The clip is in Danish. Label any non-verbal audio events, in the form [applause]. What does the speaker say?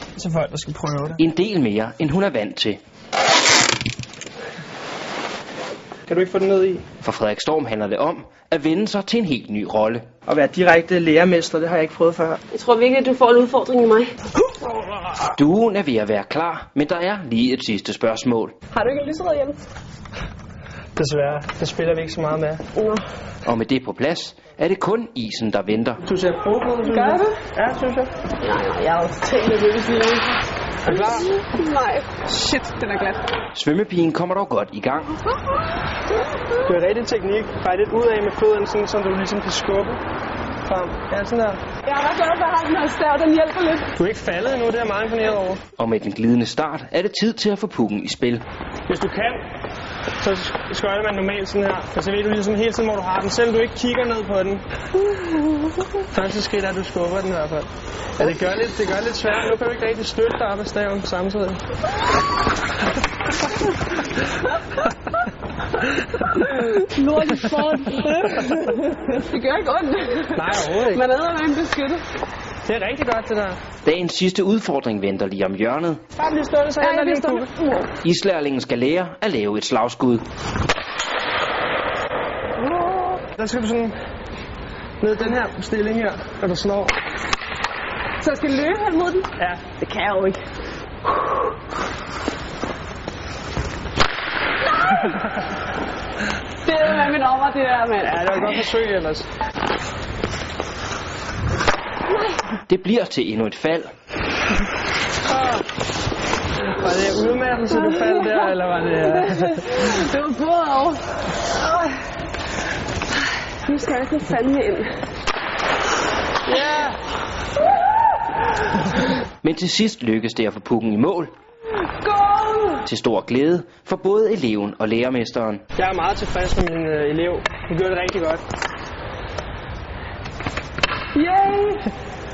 til folk, der skal prøve det. En del mere, end hun er vant til. Kan du ikke få den ned i? For Frederik Storm handler det om at vende sig til en helt ny rolle. At være direkte lærermester, det har jeg ikke prøvet før. Jeg tror virkelig, at du får en udfordring i mig. Duen er ved at være klar, men der er lige et sidste spørgsmål. Har du ikke en lyserød hjemme? Desværre, det spiller vi ikke så meget med. Nå. Og med det på plads, er det kun isen, der venter. Du ser brugt ud, synes Gør jeg. du? Ja, synes jeg. Nej, nej, jeg har også tænkt, at det vil sige noget. Er du klar? Nej. Shit, den er glat. Svømmepigen kommer dog godt i gang. Det er rigtig teknik. Bare lidt ud af med foden, sådan, så du ligesom kan skubbe frem. Ja, sådan der. Jeg er ret glad for, at jeg har den her stav. Den hjælper lidt. Du er ikke faldet endnu, det er jeg meget imponeret over. Og med den glidende start er det tid til at få pukken i spil. Hvis du kan, så skøjter man normalt sådan her. Og så ved du ligesom hele tiden, hvor du har den, selvom du ikke kigger ned på den. Første skridt er, at du skubber den i hvert fald. Ja, det gør lidt, det gør lidt svært. Nu kan du ikke rigtig støtte dig op ad staven samtidig. Lort i sport. det gør ikke ondt. Nej, overhovedet ikke. Man er med en beskyttet. Det er rigtig godt, det der. Dagens sidste udfordring venter lige om hjørnet. Bare bliv stående, så Ja, henter jeg lige en vidste kugle. det. Islærlingen skal lære at lave et slagskud. Der skal du sådan ned i den her stilling her, når du slår. Så jeg skal løbe hen mod den? Ja, Det kan jeg jo ikke. Det er min over, det der, mand. ja det var et godt forsøg ellers. Det bliver til endnu et fald. Var det udmattelse, du faldt der, eller var det... øh, [laughs] Det var både og. Øj. Nu skal jeg sådan fandme ind. Men til sidst lykkes det at få pukken i mål. Go! Til stor glæde for både eleven og lærermesteren. Jeg er meget tilfreds med min øh, elev. Hun gjorde det rigtig godt. Yay!